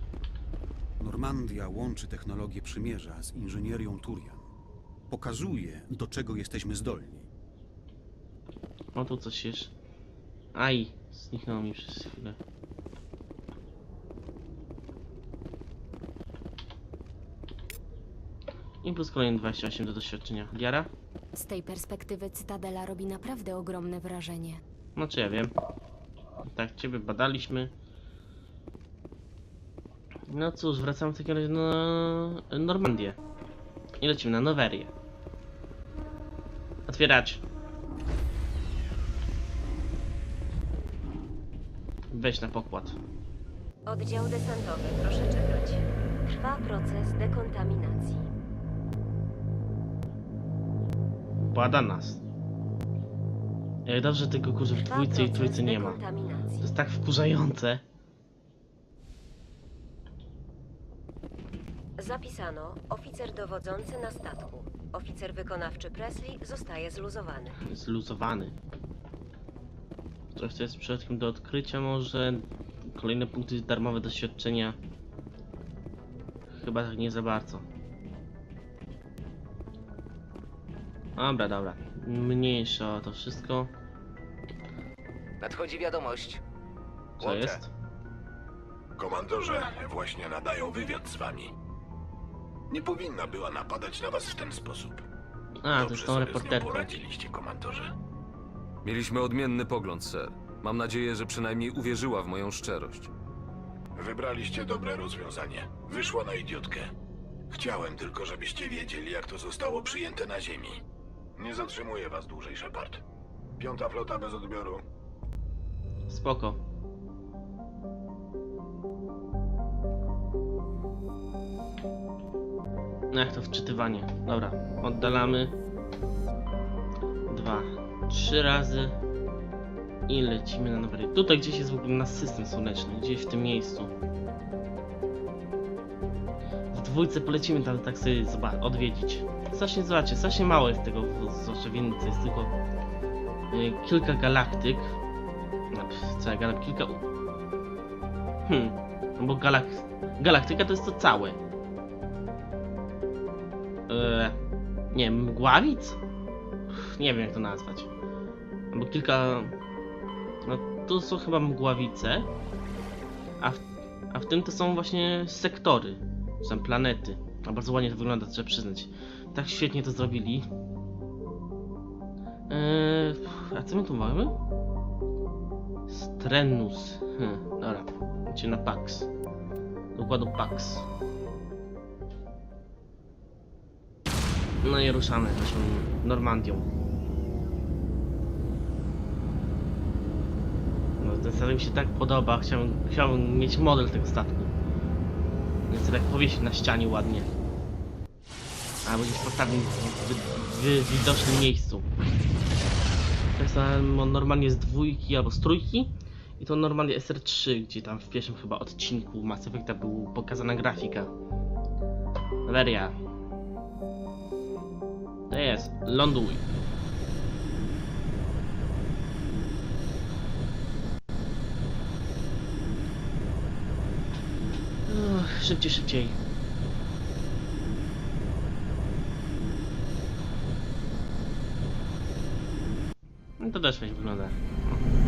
Normandia łączy technologię przymierza z inżynierią Turian. Pokazuje, do czego jesteśmy zdolni. O tu coś jest. Aj, zniknęło mi przez chwilę. I plus kolejny 28 do doświadczenia. Diara? Z tej perspektywy Cytadela robi naprawdę ogromne wrażenie. No czy ja wiem. Tak, ciebie badaliśmy. No cóż, wracamy w takim razie na Normandię. I lecimy na Nowerię. Otwierać. Weź na pokład. Oddział desantowy, proszę czekać. Trwa proces dekontaminacji. Bada nas. Jak dobrze tego kurze w dwójce i trójce nie ma. To jest tak wkurzające. Zapisano oficer dowodzący na statku. Oficer wykonawczy Presley zostaje zluzowany. Zluzowany. Coś co jest przypadkiem do odkrycia może. Kolejne punkty darmowe doświadczenia. Chyba tak nie za bardzo. Dobra, dobra. Mniejsza to wszystko. Nadchodzi wiadomość. Co jest? Komandorze, właśnie nadają wywiad z wami. Nie powinna była napadać na was w ten sposób. A, to Dobrze jest tą sobie z nią reporterką. poradziliście, komandorze. Mieliśmy odmienny pogląd, sir. Mam nadzieję, że przynajmniej uwierzyła w moją szczerość. Wybraliście dobre rozwiązanie. Wyszło na idiotkę. Chciałem tylko, żebyście wiedzieli, jak to zostało przyjęte na ziemi. Nie zatrzymuję was dłużej, Shepard. Piąta flota bez odbioru. Spoko. No jak to wczytywanie. Dobra, oddalamy. Dwa, trzy razy. I lecimy na nowy. Tutaj gdzieś jest w ogóle nasz system słoneczny. Gdzieś w tym miejscu. Dwójce polecimy tam tak sobie odwiedzić. Strasznie zobaczcie, strasznie mało jest tego zwłaszcza więcej, jest tylko y, kilka galaktyk. No, ja gadam, kilka... Hmm, no bo galak... galaktyka to jest to całe. Eee, nie mgławic? Nie wiem jak to nazwać. Albo kilka... No tu są chyba mgławice. A w, a w tym to są właśnie sektory. Są planety. A bardzo ładnie to wygląda, trzeba przyznać. Tak świetnie to zrobili. Eee, a co my tu mamy? Strenus. Hm, dobra. Idźcie na Pax. Do układu Pax. No i ruszamy naszą Normandią. No ten statek mi się tak podoba. Chciałbym, chciałbym mieć model tego statku. Sobie tak powiesić na ścianie ładnie. A będzie postawić w, wy, w widocznym miejscu. Tak samo normalnie z dwójki albo z trójki. I to normalnie SR3, gdzie tam w pierwszym chyba odcinku Mass Effecta był pokazana grafika. Valeria. To jest, ląduj. Szybciej, szybciej. No to też fajnie wygląda.